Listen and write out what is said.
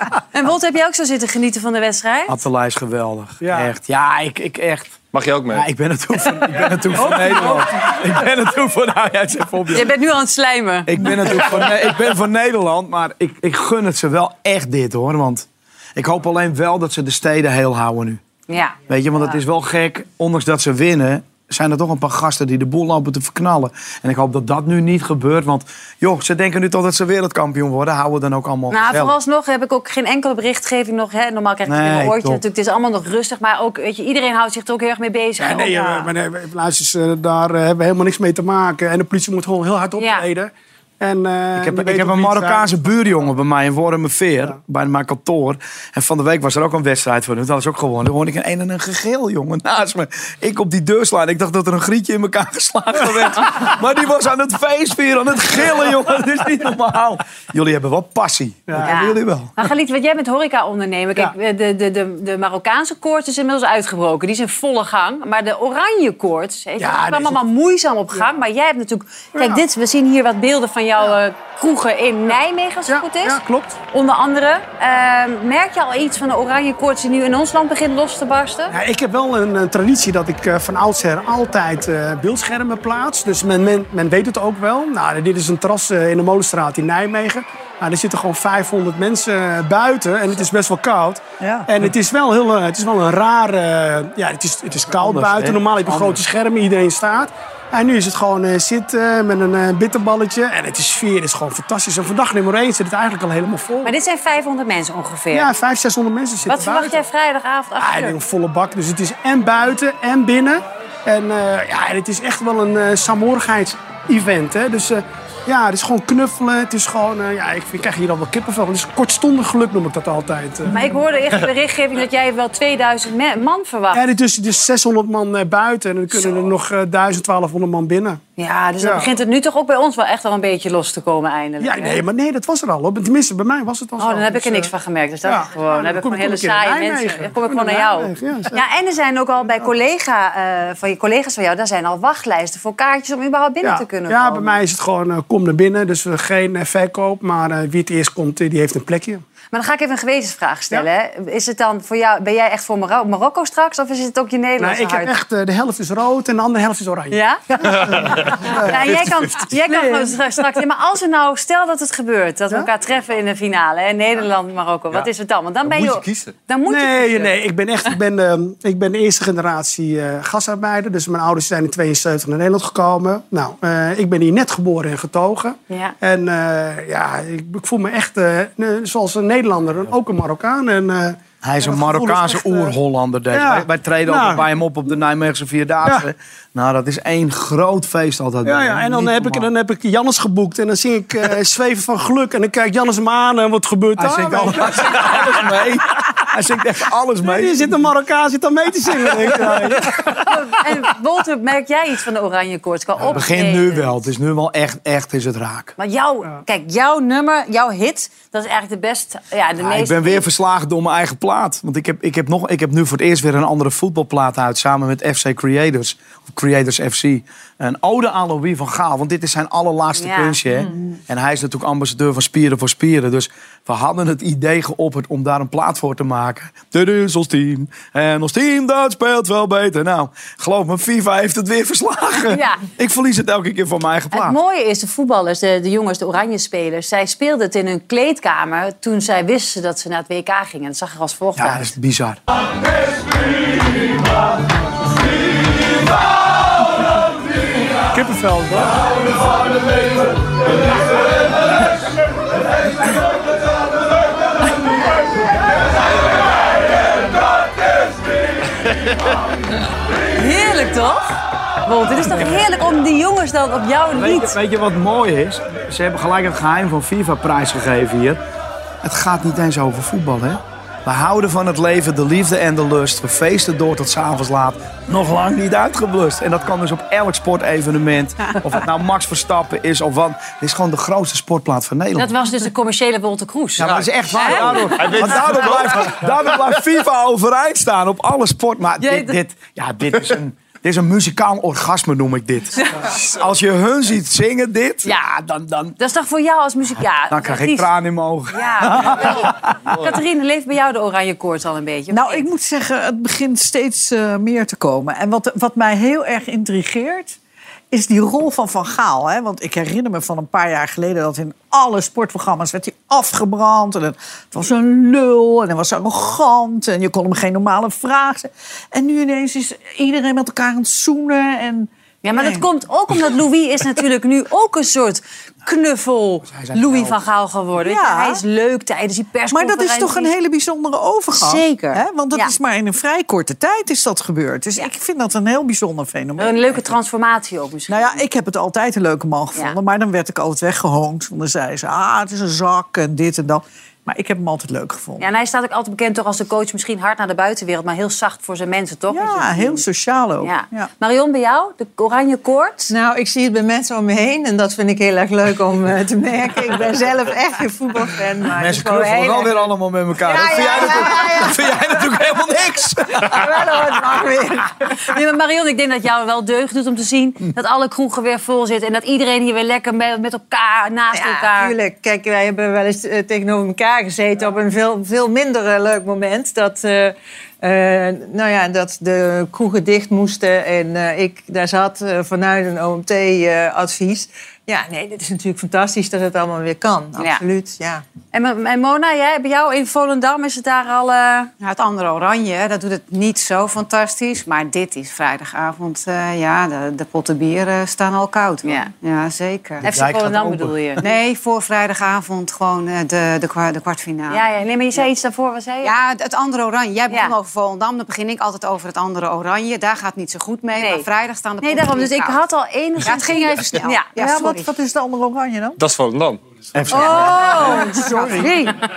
En Wolt, heb jij ook zo zitten genieten van de wedstrijd? Attelij is geweldig. Ja. Echt. Ja, ik, ik echt. Mag je ook mee? Ja, ik ben ik naartoe voor Nederland. Ik ben. Nou even op. joh. Je bent nu aan het slijmen. Ik ben natuurlijk voor, Ne- ik ben voor Nederland, maar ik, ik gun het ze wel echt dit hoor. Want ik hoop alleen wel dat ze de steden heel houden nu. Ja. Weet je, want het is wel gek. Ondanks dat ze winnen, zijn er toch een paar gasten die de boel lopen te verknallen. En ik hoop dat dat nu niet gebeurt. Want joh, ze denken nu toch dat ze wereldkampioen worden. Houden dan ook allemaal Nou, vooralsnog heb ik ook geen enkele berichtgeving nog. Hè. Normaal krijg ik Nee, mijn oortje top. natuurlijk. Het is allemaal nog rustig. Maar ook, weet je, iedereen houdt zich er ook heel erg mee bezig. Ja, nee, Ook, eh, maar nee, luister daar eh, hebben we helemaal niks mee te maken. En de politie moet gewoon heel hard optreden. En, eh, Ik heb, ik heb een Marokkaanse zijn. buurjongen bij mij in Wormerveer, bij mijn kantoor. En van de week was er ook een wedstrijd van. Dat was ook gewoon. Dan hoorde ik een een en een gegil, jongen, naast me. Ik op die deur slaan. Ik dacht dat er een grietje in elkaar geslagen werd. maar die was aan het feestvieren, aan het gillen, jongen. Dat is niet normaal. Jullie hebben wel passie. Dat hebben jullie wel. Maar Galit, wat jij met horeca ondernemen. Kijk, de, de, de, de Marokkaanse koorts is inmiddels uitgebroken. Die is in volle gang. Maar de oranje koorts heeft Ja, ja, die is- allemaal moeizaam op gang. Maar jij hebt natuurlijk... Kijk, Ja. dit, we zien hier wat beelden van jouw eh, kroegen in Nijmegen, als het goed is. ja, klopt. Onder andere. Ehm, merk je al iets van de oranje koorts die nu in ons land begint los te barsten? Ja, ik heb wel een, een traditie dat ik eh, van oudsher altijd eh, beeldschermen plaats. Dus men, men, men weet het ook wel. Nou, dit is een terras eh, in de Molenstraat in Nijmegen. Nou, er zitten gewoon 500 mensen eh, buiten en het is best wel koud. Ja. En het is wel, heel, eh, het is wel een rare... ja, het is, het is koud Anders, buiten. Normaal heb je grote schermen, iedereen staat. En nu is het gewoon eh, zitten met een eh, bitterballetje. En het is sfeer is gewoon fantastisch. En vandaag nummer 1 zit het eigenlijk al helemaal vol. Maar dit zijn 500 mensen ongeveer. Ja, 500, 600 mensen zitten wat verwacht buiten. jij vrijdagavond Ja, ik achter? denk een volle bak. Dus het is en buiten en binnen. En eh, ja, het is echt wel een eh saamhorigheids-event. Hè? Dus eh, ja, het is gewoon knuffelen. Het is gewoon, eh, ja, ik, krijg hier al wel kippenvel. Het is kortstondig geluk noem ik dat altijd. eh. Maar ik hoorde echt de berichtgeving dat jij wel 2000 me- man verwacht. Ja, is dus 600 man eh, buiten en dan kunnen er nog eh 1200 man binnen. Ja, dus dan Ja. begint het nu toch ook bij ons wel echt wel een beetje los te komen eindelijk. Ja, nee, maar nee, dat was er al. hoor. Tenminste, bij mij was het al Oh, zo. dan heb ik Dus, er niks eh, van gemerkt. Dus dat ja. is gewoon. Ja, Dan dan heb ik gewoon hele saaie mensen. Dan kom ik gewoon naar jou. Ja. Ja, en er zijn ook al bij collega, eh, van je collega's van jou, daar zijn al wachtlijsten voor kaartjes om überhaupt binnen ja. te kunnen ja, komen. bij mij is het gewoon eh, kom naar binnen. Dus eh, geen eh, verkoop, maar eh, wie het eerst komt, eh, die heeft een plekje. Maar dan ga ik even een gewetensvraag stellen. Hè. Is het dan voor jou, ben jij echt voor Maro- Marokko straks of is het ook je Nou, Nederlandse ik heb echt, eh, de helft is rood en de andere helft is oranje. Ja? ja jij kan, jij kan gewoon straks, straks... Ja, maar als er nou, stel dat het gebeurt, dat we Ja? elkaar treffen in de finale, hè, Nederland, Marokko, wat is het dan? Want dan, ben moet je, je kiezen. Dan moet je Nee, kiezen. nee, ik ben echt ik ben, ehm, ik ben de eerste generatie eh, gasarbeider. Dus mijn ouders zijn in 72 naar Nederland gekomen. Nou, eh, ik ben hier net geboren en getogen. Ja. En eh, ja, ik, ik voel me echt eh, zoals een Nederlander, ook een Marokkaan. En, eh, Hij is een Marokkaanse eh, oer-Hollander. deze. ja. Wij, wij treden Nou. altijd bij hem op op de Nijmeegse Vierdaagse. Nou, dat is één groot feest altijd. Ja, ja, en dan heb, ik, dan heb ik Jannes geboekt en dan zing ik eh, Zweven van Geluk. En dan kijkt Jannes hem aan en wat gebeurt Hij daar? zingt, alles, hij zingt alles mee. Hij zingt echt alles mee. Hier zit een Marokkaan zit dan mee te zingen. denk ik. En Walter, merk jij iets van de oranje koorts? Het begint nu wel. Het is nu wel echt, echt is het raak. Maar jouw, kijk, jouw nummer, jouw hit, dat is eigenlijk de best, ja, de Ja, meest... ik ben weer verslagen door mijn eigen plaat. Want ik heb, ik, heb nog, ik heb nu voor het eerst weer een andere voetbalplaat uit. Samen met FC Creators. Of Creators FC. Een ode aan Louis van Gaal. Want dit is zijn allerlaatste Ja. kunstje. Hè? En hij is natuurlijk ambassadeur van Spieren voor Spieren. Dus we hadden het idee geopperd om daar een plaat voor te maken. Dit is ons team. En ons team dat speelt wel beter. Nou, geloof me, FIFA heeft het weer verslagen. Ja. Ik verlies het elke keer van mijn eigen Het plaat. mooie is, de voetballers, de, de jongens, de oranje spelers... zij speelden het in hun kleedkamer toen zij wisten dat ze naar het WK gingen. Dat zag er als volgt Ja, dat uit. is bizar. Kippenvel, hoor. Heerlijk, toch? Walt, het is toch heerlijk om die jongens dan op jouw Weet je, lied... weet je wat mooi is? Ze hebben gelijk het geheim van FIFA prijsgegeven hier. Het gaat niet eens over voetbal, hè? We houden van het leven, de liefde en de lust. We feesten door tot s'avonds laat. Nog lang niet uitgeblust. En dat kan dus op elk sportevenement. Of het nou Max Verstappen is of wat. Het is gewoon de grootste sportplaat van Nederland. Dat was dus de commerciële Wolter Kroes. Ja, maar dat is echt waar. Daardoor, want daardoor, blijft, daardoor blijft FIFA overeind staan op alle sport. Maar dit, dit, ja, dit, is een, dit is een muzikaal orgasme, noem ik dit. Als je hun ziet zingen dit, ja, dan, dan, Dat is toch voor jou als muziek... Ja, dan krijg ik tranen in mijn ogen. Ja. Catharine, leeft bij jou de oranje koorts al een beetje? Nou, ik moet zeggen, het begint steeds eh, meer te komen. En wat, wat mij heel erg intrigeert, is die rol van Van Gaal. Hè? Want ik herinner me van een paar jaar geleden dat in alle sportprogramma's werd hij afgebrand. En het, was een lul en hij was arrogant en je kon hem geen normale vraag stellen. En nu ineens is iedereen met elkaar aan het zoenen. En Ja, maar Nee. dat komt ook omdat Louis is natuurlijk nu ook een soort knuffel Louis van Gaal geworden. Ja. Hij is leuk tijdens die Maar persconferenties. dat is toch een hele bijzondere overgang? Zeker. Hè? Want dat Ja. is maar in een vrij korte tijd is dat gebeurd. Dus ik vind dat een heel bijzonder fenomeen. Een leuke transformatie ook misschien. Nou ja, ik heb het altijd een leuke man gevonden. Maar dan werd ik altijd weggehoond. Want dan zei ze, ah, het is een zak en dit en dat. Maar ik heb hem altijd leuk gevonden. Ja, en hij staat ook altijd bekend toch als de coach misschien hard naar de buitenwereld... maar heel zacht voor zijn mensen, toch? Ja, heel sociaal ook. Ja. Ja. Marion, bij jou? De oranje koorts? Nou, ik zie het bij mensen om me heen en dat vind ik heel erg leuk om eh, te merken. Ik ben zelf echt geen voetbalfan, maar Mensen gewoon knuffelen heel alweer allemaal met elkaar. Ja, dat, vind ja, jij ja, natuurlijk, ja, ja. dat vind jij natuurlijk helemaal niks. Wel hoor, het mag weer. Nee, maar Marion, ik denk dat jou wel deugd doet om te zien... dat alle kroegen weer vol zitten... en dat iedereen hier weer lekker met, met elkaar, naast Ja, elkaar... tuurlijk. Kijk, wij hebben wel eens eh, tegenover elkaar gezeten op een veel, veel minder eh, leuk moment. Dat, eh, eh, nou ja, dat de kroegen dicht moesten en ik daar zat vanuit een OMT-advies. Ja, nee, dit is natuurlijk fantastisch dat het allemaal weer kan. Absoluut, ja. En, Mo- en Mona, jij, bij jou in Volendam is het daar al... eh, Nou, het andere oranje, dat doet het niet zo fantastisch. Maar dit is vrijdagavond, eh, ja, de, de potten bier eh, staan al koud. Ja. ja zeker. FC Volendam bedoel je? Nee, voor vrijdagavond gewoon eh, de, de, kwa- de kwartfinale. Ja, ja, nee, maar je zei iets daarvoor, wat zei je? Ja, het- andere oranje. Jij begon Ja. over Volendam, dan begin ik altijd over het andere oranje. Daar gaat het niet zo goed mee, Nee. maar vrijdag staan de Nee, potten daarom. Dus ik had al enigszins... Ja, het ging even snel. Ja. Ja. Wat, wat is de andere oranje dan? Dat is Volendam. Oh, sorry.